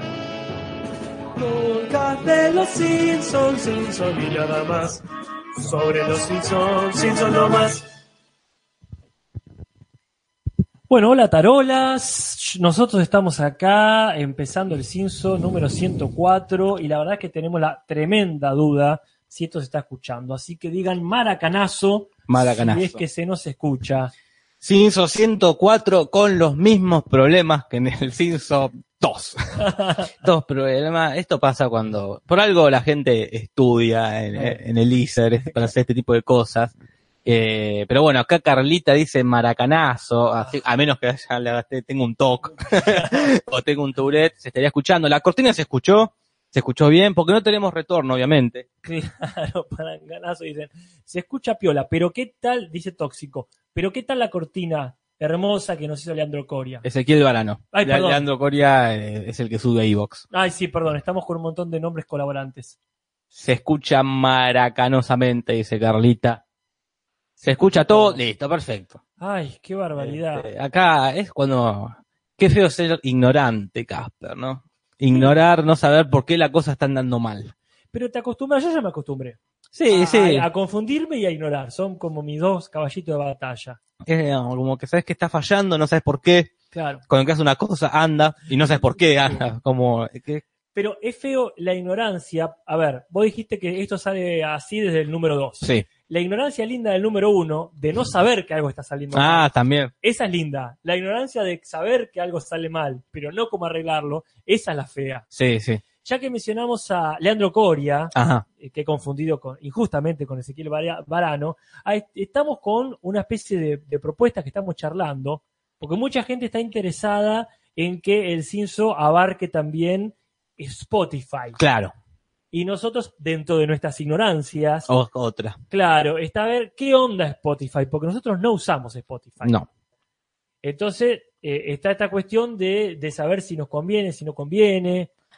los Simpsons, Simpsons y nada más. Sobre los Simpsons, Simpsons no más. Bueno, hola Tarolas, nosotros estamos acá empezando el Simpson número 104 y la verdad es que tenemos la tremenda duda si esto se está escuchando, así que digan maracanazo, Maracanazo. si es que se nos escucha. Cinso 104 con los mismos problemas que en el Cinso 2. Dos problemas. Esto pasa cuando, por algo la gente estudia en, en el ISER para hacer este tipo de cosas. Eh, pero bueno, acá Carlita dice maracanazo, así- a menos que haya, le gasté- tenga un TOC o tenga un Tourette, se estaría escuchando. La cortina se escuchó, se escuchó bien, porque no tenemos retorno, obviamente. Claro, maracanazo, dicen, se escucha piola, pero qué tal, dice Tóxico, pero qué tal la cortina hermosa que nos hizo Leandro Coria. Ezequiel Varano. Ay, Le- perdón. Leandro Coria eh, es el que sube a Evox. Ay, sí, perdón, estamos con un montón de nombres colaborantes. Se escucha maracanosamente, dice Carlita. Se escucha todo, listo, perfecto. Ay, qué barbaridad. Este, acá es cuando. Qué feo ser ignorante, Casper, ¿no? Ignorar, no saber por qué la cosa está andando mal. Pero te acostumbras, yo ya me acostumbré. Sí, a, sí. a confundirme y a ignorar. Son como mis dos caballitos de batalla. Es como que sabes que está fallando, no sabes por qué. Claro. Cuando que haces una cosa, anda, y no sabes por qué, anda. Como. que- Pero es feo la ignorancia. A ver, vos dijiste que esto sale así desde el número 2. sí. La ignorancia linda del número 1, de no saber que algo está saliendo mal. Ah, también. Esa es linda. La ignorancia de saber que algo sale mal, pero no cómo arreglarlo, esa es la fea. Sí, sí. Ya que mencionamos a Leandro Coria, Ajá. eh, que he confundido con, injustamente con Ezequiel Vara- Varano, a est- estamos con una especie de, de propuestas que estamos charlando, porque mucha gente está interesada en que el Cinso abarque también Spotify. Claro. Y nosotros, dentro de nuestras ignorancias, O- otra. claro, está a ver qué onda Spotify, porque nosotros no usamos Spotify. No. Entonces, eh, está esta cuestión de, de saber si nos conviene, si no conviene.